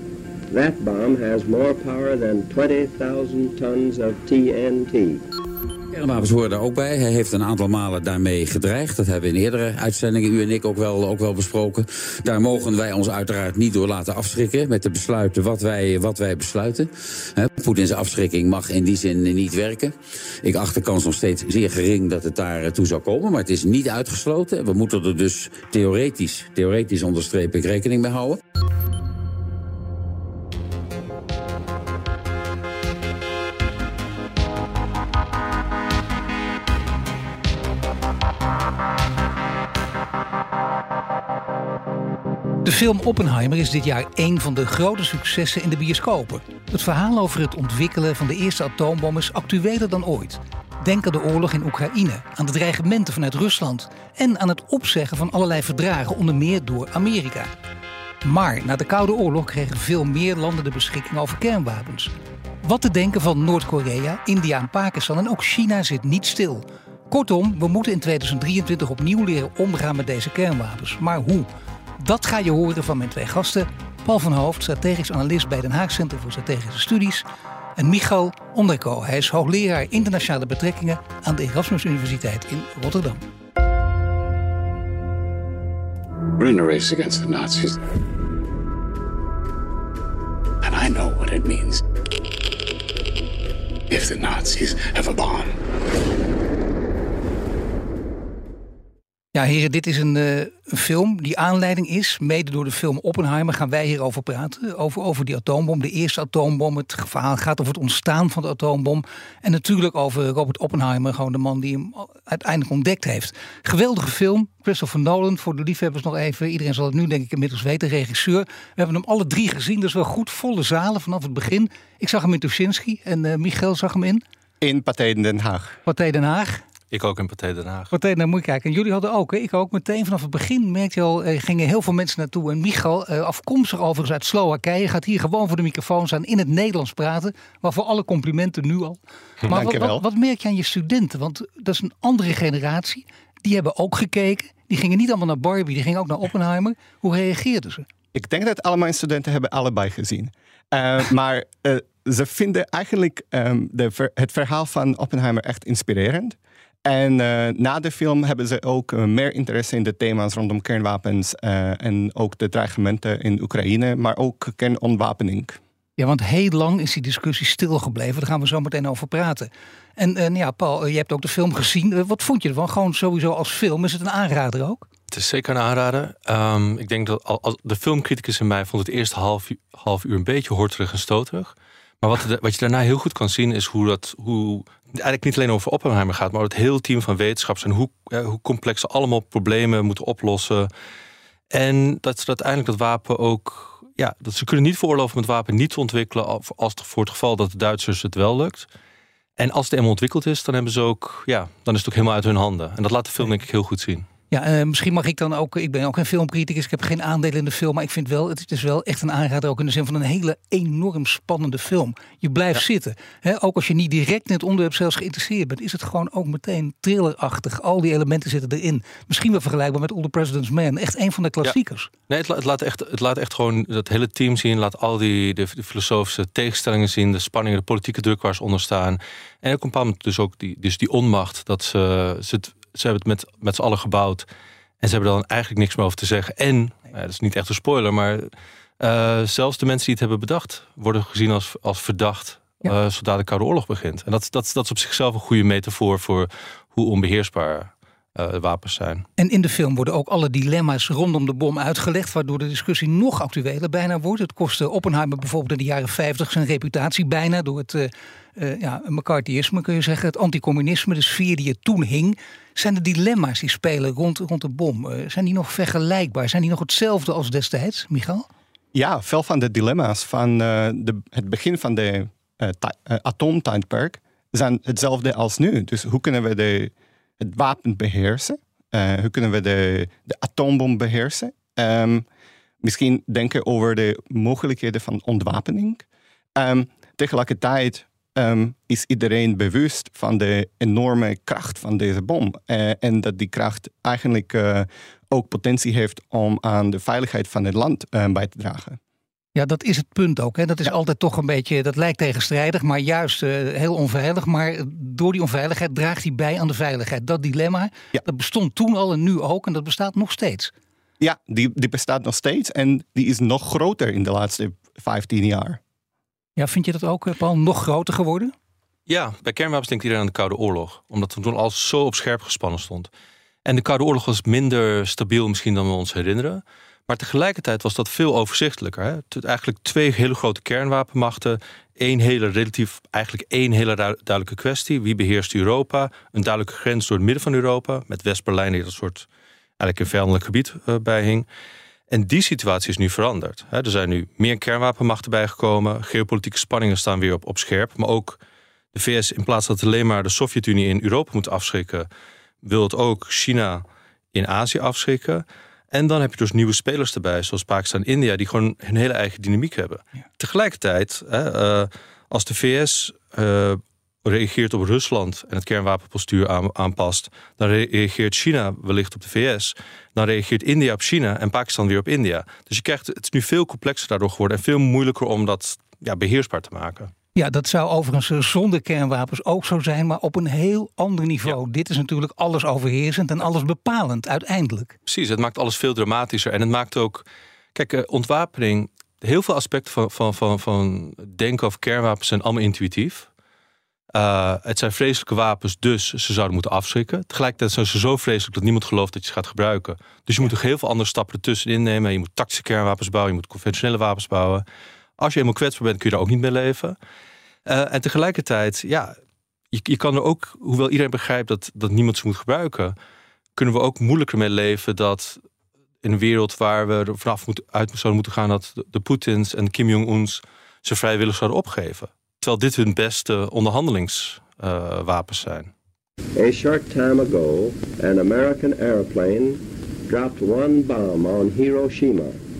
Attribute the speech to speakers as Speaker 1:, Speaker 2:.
Speaker 1: That bomb has more power than 20,000 tons of TNT.
Speaker 2: Kernwapens horen daar ook bij. Hij heeft een aantal malen daarmee gedreigd. Dat hebben we in eerdere uitzendingen, u en ik, ook wel, ook wel besproken. Daar mogen wij ons uiteraard niet door laten afschrikken... met de besluiten wat wij, wat wij besluiten. Poetins afschrikking mag in die zin niet werken. Ik acht de kans nog steeds zeer gering dat het daar toe zou komen. Maar het is niet uitgesloten. We moeten er dus theoretisch, theoretisch onderstreep ik, rekening mee houden.
Speaker 3: Film Oppenheimer is dit jaar een van de grote successen in de bioscopen. Het verhaal over het ontwikkelen van de eerste atoombom is actueler dan ooit. Denk aan de oorlog in Oekraïne, aan de dreigementen vanuit Rusland en aan het opzeggen van allerlei verdragen, onder meer door Amerika. Maar na de Koude Oorlog kregen veel meer landen de beschikking over kernwapens. Wat te denken van Noord-Korea, India en Pakistan en ook China zit niet stil. Kortom, we moeten in 2023 opnieuw leren omgaan met deze kernwapens. Maar hoe? Dat ga je horen van mijn twee gasten. Paul van Hoofd, strategisch analist bij Den Haag Centrum voor Strategische Studies. En Michal Onderko. Hij is hoogleraar internationale betrekkingen aan de Erasmus Universiteit in Rotterdam.
Speaker 4: We're in a race against the Nazis. And I know what it means. If the Nazis have a bomb.
Speaker 3: Ja, heren, dit is een, uh, een, film die aanleiding is. Mede door de film Oppenheimer gaan wij hierover praten. Over, over die atoombom, de eerste atoombom. Het verhaal gaat over het ontstaan van de atoombom. En natuurlijk over Robert Oppenheimer, gewoon de man die hem uiteindelijk ontdekt heeft. Geweldige film. Christopher Nolan, voor de liefhebbers nog even. Iedereen zal het nu denk ik inmiddels weten, regisseur. We hebben hem alle drie gezien, dus wel goed. Volle zalen vanaf het begin. Ik zag hem in Tuschinski en uh, Michael zag hem in...
Speaker 5: In Pathé Den Haag.
Speaker 3: Pathé Den Haag.
Speaker 6: Ik ook in Pathé Den Haag.
Speaker 3: Pathé, nou moet je kijken. En jullie hadden ook, hè? ik ook meteen vanaf het begin, merkte je al, er gingen heel veel mensen naartoe. En Michal, eh, afkomstig overigens uit Slowakije, gaat hier gewoon voor de microfoon staan in het Nederlands praten. Waarvoor alle complimenten nu al. Maar wat, wat, wat merk je aan je studenten? Want dat is een andere generatie. Die hebben ook gekeken. Die gingen niet allemaal naar Barbie, die gingen ook naar Oppenheimer. Hoe reageerden ze?
Speaker 5: Ik denk dat alle mijn studenten hebben allebei gezien. Uh, maar uh, ze vinden eigenlijk um, de, het verhaal van Oppenheimer echt inspirerend. En uh, na de film hebben ze ook uh, meer interesse in de thema's rondom kernwapens uh, en ook de dreigementen in Oekraïne, maar ook kernontwapening.
Speaker 3: Ja, want heel lang is die discussie stilgebleven. Daar gaan we zo meteen over praten. En, en ja, Paul, je hebt ook de film gezien. wat vond je ervan? Gewoon sowieso als film. Is het een aanrader ook?
Speaker 6: Het is zeker een aanrader. Ehm, ik denk dat al, de filmcriticus in mij vond het eerste half, half uur een beetje horterig en stoterig. Maar wat, wat je daarna heel goed kan zien is hoe dat, hoe, eigenlijk niet alleen over Oppenheimer gaat, maar het hele team van wetenschappers en hoe, hoe complex ze allemaal problemen moeten oplossen. En dat ze uiteindelijk dat wapen ook. Ja, dat ze kunnen niet veroorloven om het wapen niet te ontwikkelen. als voor het geval dat de Duitsers het wel lukt. En als het eenmaal ontwikkeld is, dan hebben ze ook. Ja, dan is het ook helemaal uit hun handen. En dat laat de film denk ik heel goed zien.
Speaker 3: Ja, uh, misschien mag ik dan ook. Ik ben ook een filmcriticus. Ik heb geen aandelen in de film. Maar ik vind wel, het is wel echt een aanrader. Ook in de zin van een hele enorm spannende film. Je blijft zitten. He, ook als je niet direct in het onderwerp zelfs geïnteresseerd bent, is het gewoon ook meteen thrillerachtig. Al die elementen zitten erin. Misschien wel vergelijkbaar met All the President's Man. Echt een van de klassiekers.
Speaker 6: Nee, het, laat echt, het laat echt gewoon dat hele team zien. Laat al die de, filosofische tegenstellingen zien. De spanningen, de politieke druk waar ze onder staan. En ook een moment dus ook die, dus die onmacht. Dat ze, ze het ze hebben het met, met z'n allen gebouwd. En ze hebben dan eigenlijk niks meer over te zeggen. En, ja, dat is niet echt een spoiler, maar uh, zelfs de mensen die het hebben bedacht, worden gezien als, als verdacht. Ja. Uh, zodra de Koude Oorlog begint. En dat, dat, dat is op zichzelf een goede metafoor voor hoe onbeheersbaar wapens zijn.
Speaker 3: En in de film worden ook alle dilemma's rondom de bom uitgelegd, waardoor de discussie nog actueler bijna wordt. Het kostte Oppenheimer bijvoorbeeld in de jaren 50 zijn reputatie bijna door het uh, ja, McCarthyisme, kun je zeggen, het anticommunisme, de sfeer die er toen hing. Zijn de dilemma's die spelen rond, rond de bom, uh, zijn die nog vergelijkbaar? Zijn die nog hetzelfde als destijds, Michael?
Speaker 5: Ja, veel van de dilemma's van uh, de, het begin van de atoomtijdperk zijn hetzelfde als nu. Dus hoe kunnen we de, het wapen beheersen? hoe kunnen we de, de atoombom beheersen? Um, misschien denken over de mogelijkheden van ontwapening. Um, tegelijkertijd um, is iedereen bewust van de enorme kracht van deze bom. Uh, en dat die kracht eigenlijk uh, ook potentie heeft om aan de veiligheid van het land bij te dragen.
Speaker 3: Ja, dat is het punt ook. Hè. Dat is ja. altijd toch een beetje, dat lijkt tegenstrijdig, maar juist heel onveilig. Maar door die onveiligheid draagt hij bij aan de veiligheid. Dat dilemma, ja. dat bestond toen al en nu ook en dat bestaat nog steeds.
Speaker 5: Ja, die, die bestaat nog steeds en die is nog groter in de laatste 15 jaar.
Speaker 3: Ja, vind je dat ook, eh, Paul, nog groter geworden?
Speaker 6: Ja, bij kernwapens denkt iedereen aan de Koude Oorlog. Omdat het toen al zo op scherp gespannen stond. En de Koude Oorlog was minder stabiel misschien dan we ons herinneren. Maar tegelijkertijd was dat veel overzichtelijker. Hè? Eigenlijk twee hele grote kernwapenmachten. één hele relatief, eigenlijk één hele duidelijke kwestie. Wie beheerst Europa? Een duidelijke grens door het midden van Europa. Met West-Berlijn die dat soort eigenlijk een vijandelijk gebied uh, bij hing. En die situatie is nu veranderd. Er zijn nu meer kernwapenmachten bijgekomen. Geopolitieke spanningen staan weer op, op scherp. Maar ook de VS, in plaats dat alleen maar de Sovjet-Unie in Europa moet afschrikken, wil het ook China in Azië afschrikken. En dan heb je dus nieuwe spelers erbij, zoals Pakistan en India, die gewoon hun hele eigen dynamiek hebben. Tegelijkertijd, uh, als de VS uh, reageert op Rusland en het kernwapenpostuur aan, aanpast, dan reageert China wellicht op de VS. Dan reageert India op China en Pakistan weer op India. Dus je krijgt, het is nu veel complexer daardoor geworden en veel moeilijker om dat ja, beheersbaar te maken.
Speaker 3: Ja, dat zou overigens zonder kernwapens ook zo zijn, maar op een heel ander niveau. Dit is natuurlijk alles overheersend en alles bepalend uiteindelijk.
Speaker 6: Precies, het maakt alles veel dramatischer. En het maakt ook. Kijk, eh, ontwapening. Heel veel aspecten van, van, van, van denken over kernwapens zijn allemaal intuïtief. Uh, het zijn vreselijke wapens, dus ze zouden moeten afschrikken. Tegelijkertijd zijn ze zo vreselijk dat niemand gelooft dat je ze gaat gebruiken. Dus je moet er heel veel andere stappen ertussenin nemen. Je moet tactische kernwapens bouwen, je moet conventionele wapens bouwen. Als je helemaal kwetsbaar bent, kun je daar ook niet mee leven. Uh, en tegelijkertijd, ja, je, je, kan er ook, hoewel iedereen begrijpt dat, dat niemand ze moet gebruiken, kunnen we ook moeilijker mee leven dat in een wereld waar we er vanaf moet, uit zouden moeten gaan dat de, Poetins en Kim Jong-uns ze vrijwillig zouden opgeven. Terwijl dit hun beste onderhandelingswapens uh, zijn.
Speaker 1: A short time ago, an American airplane dropped one bomb on Hiroshima